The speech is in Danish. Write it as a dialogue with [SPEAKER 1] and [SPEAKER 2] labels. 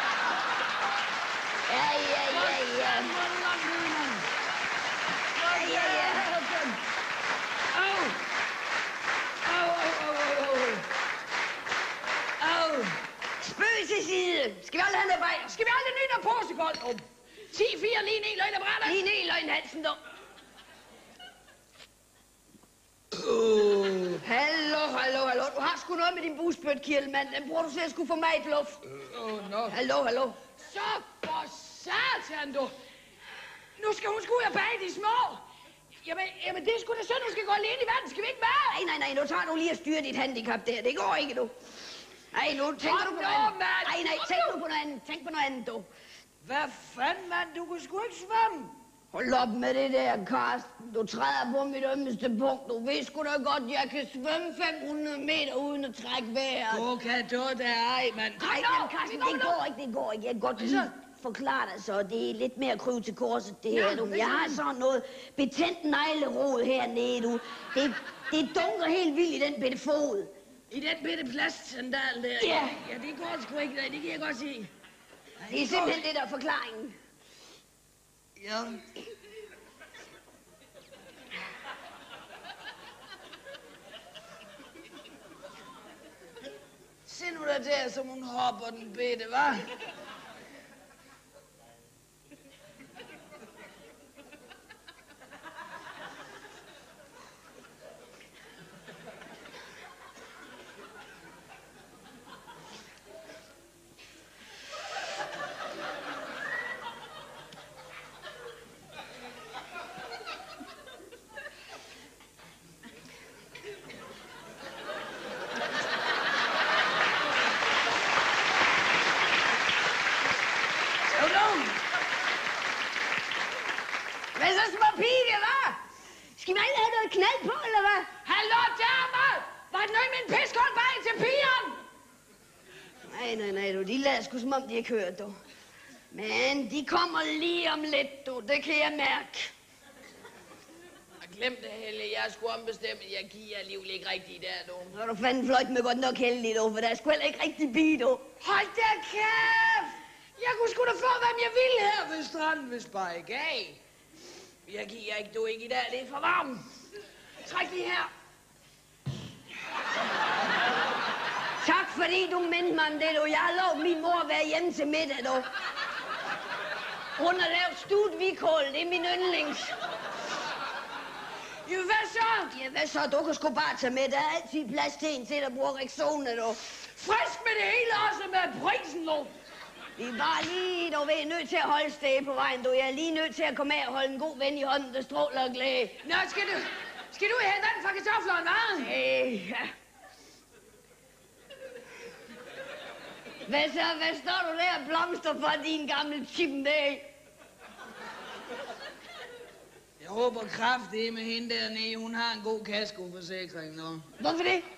[SPEAKER 1] Ja, ja, ja, ja. Ja, ja, ja.
[SPEAKER 2] Au! Au, au, au, au, au. Au!
[SPEAKER 1] Spøg til side. Skal vi aldrig have noget bajer?
[SPEAKER 2] Skal vi aldrig nyde noget påskegold om? 10, 4, lige ned, løgn og brænder.
[SPEAKER 1] Lige ned i løgnhalsen, du.
[SPEAKER 2] Uh,
[SPEAKER 1] Hallo, hallo, hallo. Du har sgu noget med din busbøtkirtel, mand. Den bruger du til at skulle få mig i luft.
[SPEAKER 2] oh, no.
[SPEAKER 1] Hallo, hallo.
[SPEAKER 2] Så for satan, du. Nu skal hun sgu ud og bage de små. Jamen, jamen, det er sgu da synd, hun skal gå alene i verden. Skal vi ikke være?
[SPEAKER 1] Nej, nej, nej. Nu tager du lige at styre dit handicap der. Det går ikke, du. Nej, nu tænker
[SPEAKER 2] Kom
[SPEAKER 1] du på noget andet. Nej, nej, tænk
[SPEAKER 2] nu
[SPEAKER 1] på noget andet. Tænk på noget andet, du.
[SPEAKER 2] Hvad fanden, mand? Du kunne sgu ikke svømme.
[SPEAKER 1] Hold op med det der, Karsten. Du træder på mit ømmeste punkt. Du ved sgu da godt, jeg kan svømme 500 meter uden at trække vejret.
[SPEAKER 2] Du kan du da ej, mand.
[SPEAKER 1] Nej, men Karsten, det går ikke, det går ikke. Jeg kan godt lige forklare dig så. Det er lidt mere kryv til korset, det her, du. Jeg har sådan noget betændt neglerod hernede, du. Det, det dunker helt vildt i den bitte fod.
[SPEAKER 2] I den bitte plastsandal der.
[SPEAKER 1] Ja.
[SPEAKER 2] Ja, det går sgu ikke. Det kan jeg godt sige.
[SPEAKER 1] Det er simpelthen det, der er forklaringen.
[SPEAKER 2] Ja. Se nu der der, som hun hopper den bitte, hva'? Så nu.
[SPEAKER 1] Hvad så, små pige, hva'? Skal aldrig have noget knald på, eller hvad?
[SPEAKER 2] Hallo, damer! Var det noget med en piskold vej til pigeren?
[SPEAKER 1] Nej, nej, nej, du. De lader sgu som om, de ikke hørt, du. Men de kommer lige om lidt, du. Det kan jeg mærke.
[SPEAKER 2] Jeg glemte det, Helle. Jeg skulle ombestemme. Jeg giver alligevel ikke rigtigt der, du.
[SPEAKER 1] Så er du fanden fløjt med godt nok heldig, du. For der er sgu heller ikke rigtig bi, du.
[SPEAKER 2] Hold da kæft! Jeg kunne sgu da få, hvem jeg ville her ved stranden, hvis bare jeg gav. Jeg giver ikke, du ikke i dag. Det er for varmt. Træk lige her.
[SPEAKER 1] Tak fordi du mindte mig om det, du. Jeg har lovet min mor at være hjemme til middag, du. Hun har lavet stut vikål. Det er min yndlings.
[SPEAKER 2] Jo, hvad så?
[SPEAKER 1] Ja, hvad så? Du kan sgu bare tage med. Der er altid plads til en til, der bruger Rexona, du.
[SPEAKER 2] Frisk med det hele også med prisen, du.
[SPEAKER 1] Vi bare lige, du ved, nødt til at holde sted på vejen, du. Jeg er lige nødt til at komme af og holde en god ven i hånden, der stråler og glæde.
[SPEAKER 2] Nå, skal du... Skal du have vand fra kartoflerne, hva'?
[SPEAKER 1] Øh, ja. Hvad så? Hvad står du der og blomster for din gamle chippen der?
[SPEAKER 2] håber kraftigt med hende dernede. Hun har en god kaskoforsikring nu.
[SPEAKER 1] Hvorfor det?